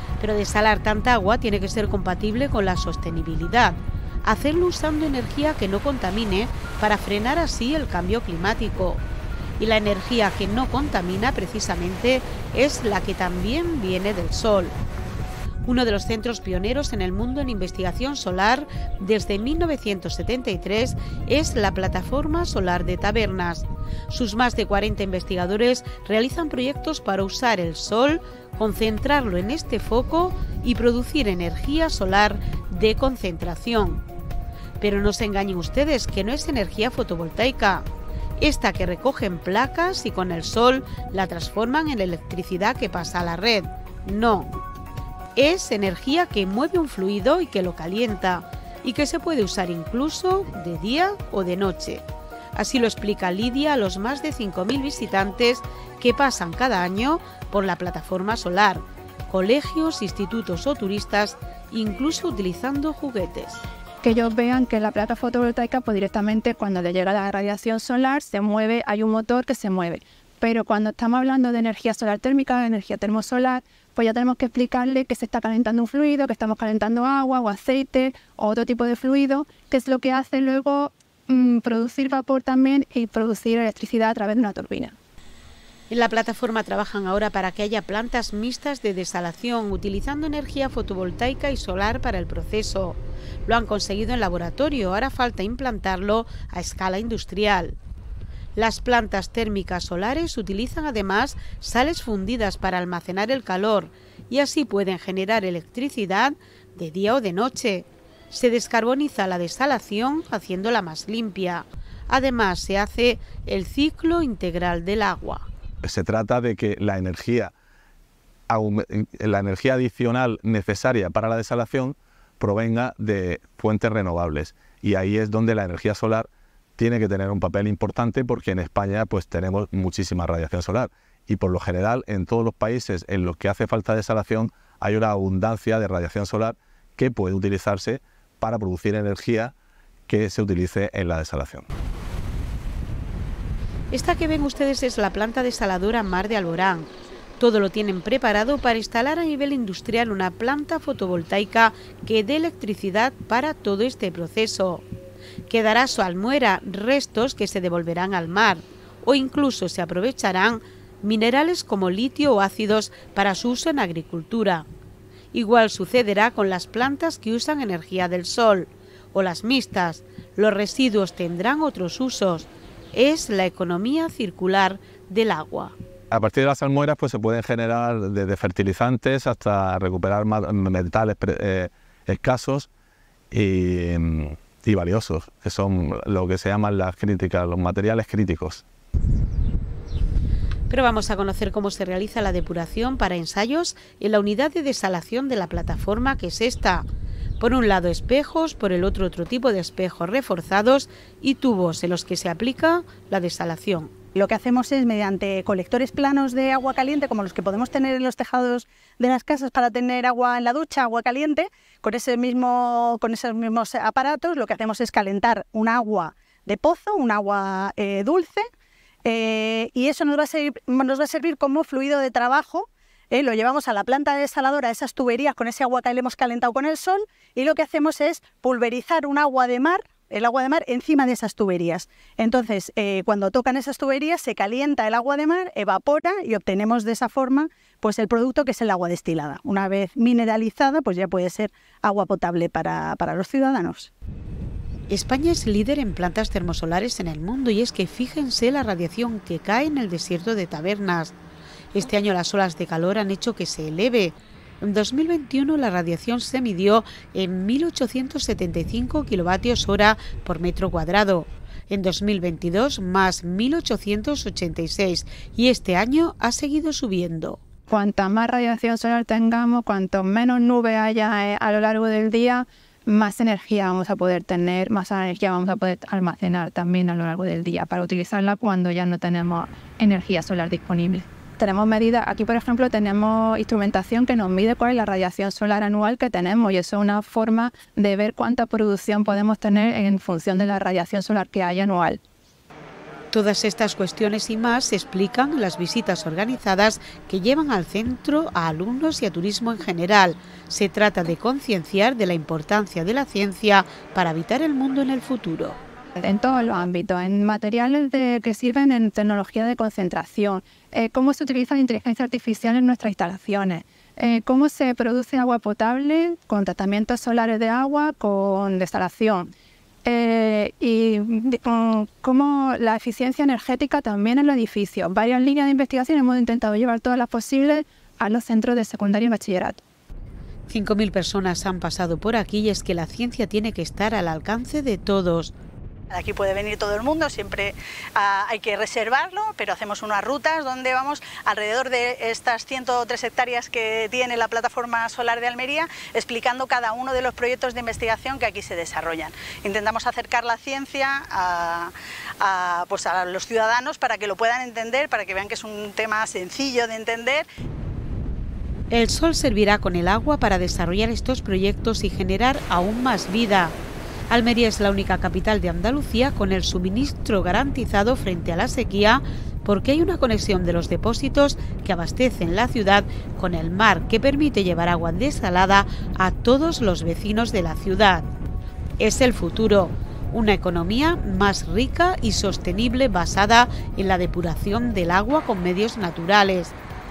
Pero desalar tanta agua tiene que ser compatible con la sostenibilidad. Hacerlo usando energía que no contamine para frenar así el cambio climático. Y la energía que no contamina precisamente es la que también viene del sol uno de los centros pioneros en el mundo en investigación solar desde 1973 es la Plataforma Solar de Tabernas. Sus más de 40 investigadores realizan proyectos para usar el sol, concentrarlo en este foco y producir energía solar de concentración. Pero no se engañen ustedes que no es energía fotovoltaica. Esta que recogen placas y con el sol la transforman en electricidad que pasa a la red. No, es energía que mueve un fluido y que lo calienta y que se puede usar incluso de día o de noche. Así lo explica Lidia a los más de 5.000 visitantes que pasan cada año por la plataforma solar, colegios, institutos o turistas, incluso utilizando juguetes que ellos vean que la placa fotovoltaica pues directamente cuando le llega la radiación solar se mueve, hay un motor que se mueve. Pero cuando estamos hablando de energía solar térmica, de energía termosolar, pues ya tenemos que explicarle que se está calentando un fluido, que estamos calentando agua o aceite o otro tipo de fluido, que es lo que hace luego mm, producir vapor también y producir electricidad a través de una turbina. En la plataforma trabajan ahora para que haya plantas mixtas de desalación utilizando energía fotovoltaica y solar para el proceso. Lo han conseguido en laboratorio, ahora falta implantarlo a escala industrial. Las plantas térmicas solares utilizan además sales fundidas para almacenar el calor y así pueden generar electricidad de día o de noche. Se descarboniza la desalación haciéndola más limpia. Además, se hace el ciclo integral del agua. Se trata de que la energía, la energía adicional necesaria para la desalación provenga de fuentes renovables. Y ahí es donde la energía solar tiene que tener un papel importante porque en España pues tenemos muchísima radiación solar y por lo general en todos los países en los que hace falta desalación hay una abundancia de radiación solar que puede utilizarse para producir energía que se utilice en la desalación. Esta que ven ustedes es la planta desaladora Mar de Alborán. Todo lo tienen preparado para instalar a nivel industrial una planta fotovoltaica que dé electricidad para todo este proceso quedará su almuera, restos que se devolverán al mar, o incluso se aprovecharán minerales como litio o ácidos para su uso en agricultura. Igual sucederá con las plantas que usan energía del sol o las mixtas. Los residuos tendrán otros usos. Es la economía circular del agua. A partir de las almueras pues, se pueden generar desde fertilizantes hasta recuperar metales eh, escasos y y valiosos, que son lo que se llaman las críticas, los materiales críticos. Pero vamos a conocer cómo se realiza la depuración para ensayos en la unidad de desalación de la plataforma que es esta. Por un lado espejos, por el otro otro tipo de espejos reforzados y tubos en los que se aplica la desalación. Lo que hacemos es, mediante colectores planos de agua caliente, como los que podemos tener en los tejados de las casas para tener agua en la ducha, agua caliente, con, ese mismo, con esos mismos aparatos, lo que hacemos es calentar un agua de pozo, un agua eh, dulce, eh, y eso nos va, a servir, como fluido de trabajo eh, lo llevamos a la planta desaladora, esas tuberías con ese agua que le hemos calentado con el sol y lo que hacemos es pulverizar un agua de mar el agua de mar encima de esas tuberías. Entonces, eh, cuando tocan esas tuberías, se calienta el agua de mar, evapora y obtenemos de esa forma pues, el producto que es el agua destilada. Una vez mineralizada, pues ya puede ser agua potable para, para los ciudadanos. España es líder en plantas termosolares en el mundo y es que fíjense la radiación que cae en el desierto de Tabernas. Este año las olas de calor han hecho que se eleve en 2021 la radiación se midió en 1.875 kilovatios hora por metro cuadrado. En 2022 más 1.886 y este año ha seguido subiendo. Cuanta más radiación solar tengamos, cuanto menos nube haya eh, a lo largo del día, más energía vamos a poder tener, más energía vamos a poder almacenar también a lo largo del día para utilizarla cuando ya no tenemos energía solar disponible tenemos medidas, aquí por ejemplo tenemos instrumentación que nos mide cuál es la radiación solar anual que tenemos y eso es una forma de ver cuánta producción podemos tener en función de la radiación solar que hay anual. Todas estas cuestiones y más se explican las visitas organizadas que llevan al centro a alumnos y a turismo en general. Se trata de concienciar de la importancia de la ciencia para habitar el mundo en el futuro. En todos los ámbitos, en materiales que sirven en tecnología de concentración, eh, cómo se utiliza la inteligencia artificial en nuestras instalaciones, eh, cómo se produce agua potable con tratamientos solares de agua, con destalación eh, y como la eficiencia energética también en los edificios. Varias líneas de investigación hemos intentado llevar todas las posibles a los centros de secundaria y bachillerato. 5.000 personas han pasado por aquí y es que la ciencia tiene que estar al alcance de todos. Aquí puede venir todo el mundo, siempre ah, hay que reservarlo, pero hacemos unas rutas donde vamos alrededor de estas 103 hectáreas que tiene la plataforma solar de Almería, explicando cada uno de los proyectos de investigación que aquí se desarrollan. Intentamos acercar la ciencia pues a los ciudadanos para que lo puedan entender, para que vean que es un tema sencillo de entender. El sol servirá con el agua para desarrollar estos proyectos y generar aún más vida. Almería es la única capital de Andalucía con el suministro garantizado frente a la sequía porque hay una conexión de los depósitos que abastecen la ciudad con el mar que permite llevar agua desalada a todos los vecinos de la ciudad. Es el futuro, una economía más rica y sostenible basada en la depuración del agua con medios naturales,